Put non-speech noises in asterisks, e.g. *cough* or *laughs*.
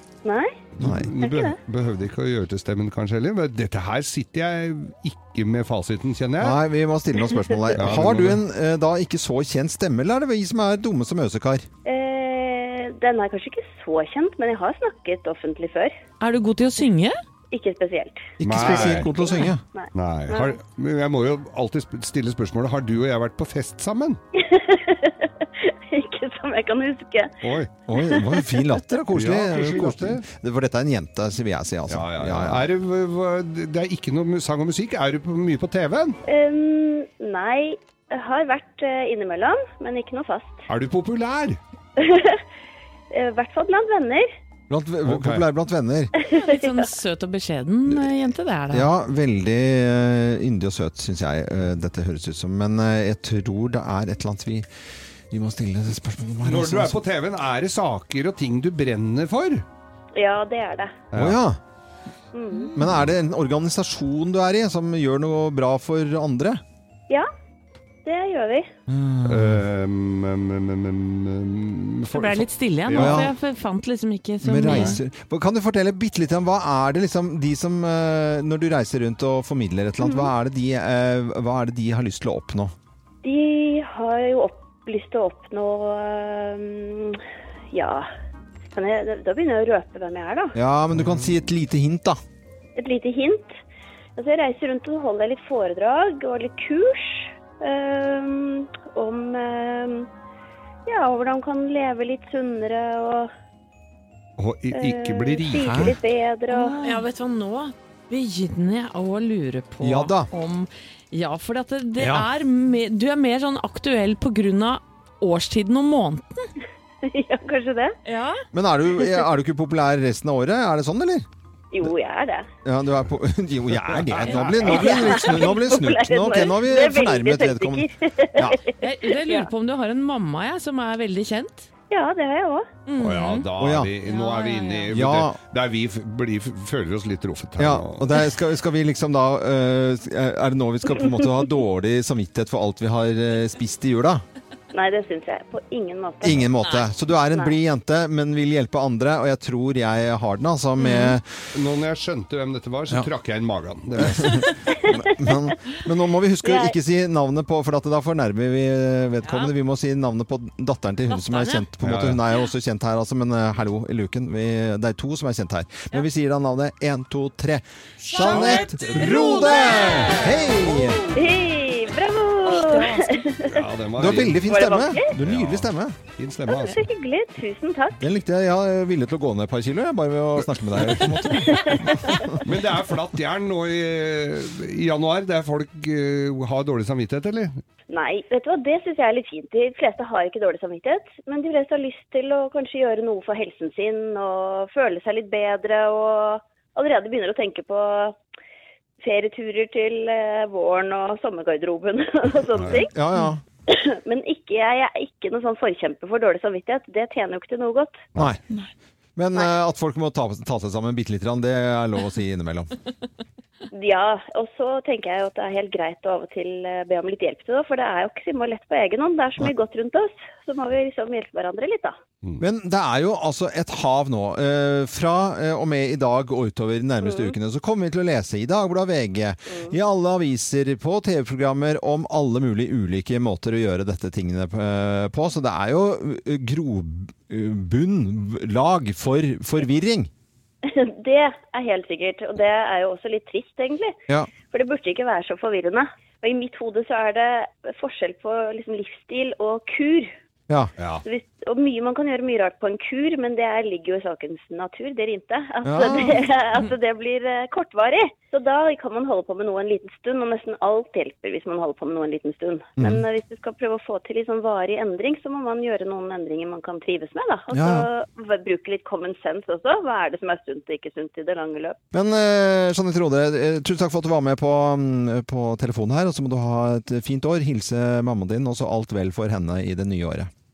Nei? Nei. Du be behøvde ikke å gjøre til stemmen kanskje heller. men Dette her sitter jeg ikke med fasiten, kjenner jeg. Nei, vi må stille noen spørsmål her. *laughs* Ja, vi må Har du det. en eh, da ikke så kjent stemme, eller er det vi som er dumme som øsekar? Eh, den er kanskje ikke så kjent, men jeg har snakket offentlig før. Er du god til å synge? Ikke spesielt. *laughs* Ikke Nei. spesielt god til å synge. Nei. Har, men jeg må jo alltid sp- stille spørsmålet Har du og jeg vært på fest sammen? ikke som jeg kan huske. Oi. Oi, det var en fin latter. da. Koselig. Ja, koselig latter. Det- For dette er en jente, så vil jeg si. Altså. Ja, ja, ja. Er det, hva- det er ikke noe mu- sang og musikk. Er du på- mye på TV-en? Um, nei, jeg har vært eh, innimellom, men ikke noe fast. Er du populær? Eh, I hvert fall blant venner. Blant, Ok. Populær blant venner. Litt sånn søt og beskjeden eh, jente, det er det. Ja, veldig eh, yndig og søt, syns jeg eh, dette høres ut som. Men eh, jeg tror det er et eller annet vi vi må stille det spørsmålet her. Når altså. du er på TV-en, er det saker og ting du brenner for? Ja, det er det. Å ja. Men er det en organisasjon du er i, som gjør noe bra for andre? Ja, det gjør vi. Mm. Um, um, um, um, um, for- Det ble litt stille igjen, nå, Ja. for jeg f- fant liksom ikke så Med mye. reiser. Kan du fortelle bitte litt om hva er det liksom de som eh, Når du reiser rundt og formidler et eller annet, hva Mm. er det de, eh, hva er det de har lyst til å oppnå? De har jo opp, lyst til å oppnå øhm, Ja kan jeg, Da begynner jeg å røpe hvem jeg er, da. Ja, men du Mm. kan si et lite hint, da. Et lite hint. Altså, jeg reiser rundt og holder litt foredrag og litt kurs øhm, om øhm, ja, hvordan man kan leve litt sunnere og Og i- ikke øh, eh, bli rik. spise litt bedre. Og, Ja, vet du hva, nå begynner jeg å lure på Ja da. om Ja, for det, det Ja. er mer, du er mer sånn aktuell på grunn av årstiden og måneden. *laughs* ja, kanskje det? Ja. Men er du, eh, er du ikke populær resten av året? Er det sånn, eller? Jo, jeg er det. Ja, du er på, *laughs* jo, jeg er det. Nå blir nå blir det litt snu- nå blir det *laughs* snurt. Nå, ok, nå har Det vi er veldig fornærmet vedkommende. selvsikker. Ja. Jeg, jeg *laughs* lurer på om du har en mamma jeg, som er veldig kjent. Ja, det har jeg òg. Å ja, da Å Mm. ja. er vi, nå er vi inne i Ja. det- Der vi f- blir, føler oss litt roffet her Ja, nå. og der skal, skal vi liksom da øh, Er det nå vi skal på en måte ha dårlig samvittighet for alt vi har øh, spist i jula? Nei, det syns jeg på ingen måte. Ingen måte. Så du er en blid jente, men vil hjelpe andre, og jeg tror jeg har den, altså, med Nå når jeg skjønte hvem dette var, så Ja. trakk jeg inn magen. Det er- men, men nå må vi huske å Jeg- ikke si navnet på For at da fornærmer vi vedkommende. Vi må si navnet på datteren til hun som er Datteren, ja. kjent. På en Ja, måte. ja. Hun er jo også kjent her, altså, men eh, hallo, i luken. Vi, det er to som er kjent her. Men vi sier da navnet én, to, tre. Jeanette Rode! Hei! Hei, bravo! *laughs* Ja, den var Du har fin. veldig fin Var det stemme. vanskelig? Du har Nydelig stemme. Fin stemme, *laughs* Så altså. hyggelig. Tusen takk. Den likte jeg. Jeg er villig til å gå ned et par kilo, jeg, bare ved å snakke med deg. på en måte. Men det er flatt jern nå i, i januar, der folk eh, har dårlig samvittighet, eller? Nei, vet du hva, det syns jeg er litt fint. De fleste har ikke dårlig samvittighet, men de fleste har lyst til å kanskje gjøre noe for helsen sin og føle seg litt bedre og allerede begynner å tenke på ferieturer til eh, våren og sommergarderoben *laughs* og sånne ting. Ja, ja. Men ikke, jeg er ikke noen sånn forkjemper for dårlig samvittighet. Det tjener jo ikke til noe godt. Nei. Men eh, at folk må ta, ta seg sammen bitte lite grann, det er lov å si innimellom. Ja, og så tenker jeg jo at det er helt greit å av og til eh, be om litt hjelp til det, for det er jo ikke så innmari lett på egen hånd. Det er så mye godt rundt oss, så må vi liksom hjelpe hverandre litt, da. Men det er jo altså et hav nå. Eh, Fra eh, og med i dag og utover de nærmeste ukene så kommer vi til å lese i Dagbladet VG, i alle aviser, på TV-programmer om alle mulige ulike måter å gjøre dette tingene eh, på. Så det er jo eh, grobunnlag for forvirring. *laughs* Det er helt sikkert, og det er jo også litt trist, egentlig. Ja. For det burde ikke være så forvirrende. Og i mitt hode så er det forskjell på liksom, livsstil og kur. Ja. Ja. Så hvis, og mye, Man kan gjøre mye rart på en kur, men det er, ligger jo i sakens natur. Det *laughs* rimte. At, Ja. det, at det blir eh, kortvarig. Så da kan man holde på med noe en liten stund, og nesten alt hjelper hvis man holder på med noe en liten stund. Mm. Men eh, hvis du skal prøve å få til litt sånn varig endring, så må man gjøre noen endringer man kan trives med. da. Og Ja. så v- bruke litt common sense også. Hva er det som er sunt og ikke sunt i det lange løp? Men eh, Jeanette Rode, eh, tusen takk for at du var med på, mm, på telefonen her. Og så må du ha et fint år. Hilse mammaen din, og så alt vel for henne i det nye året.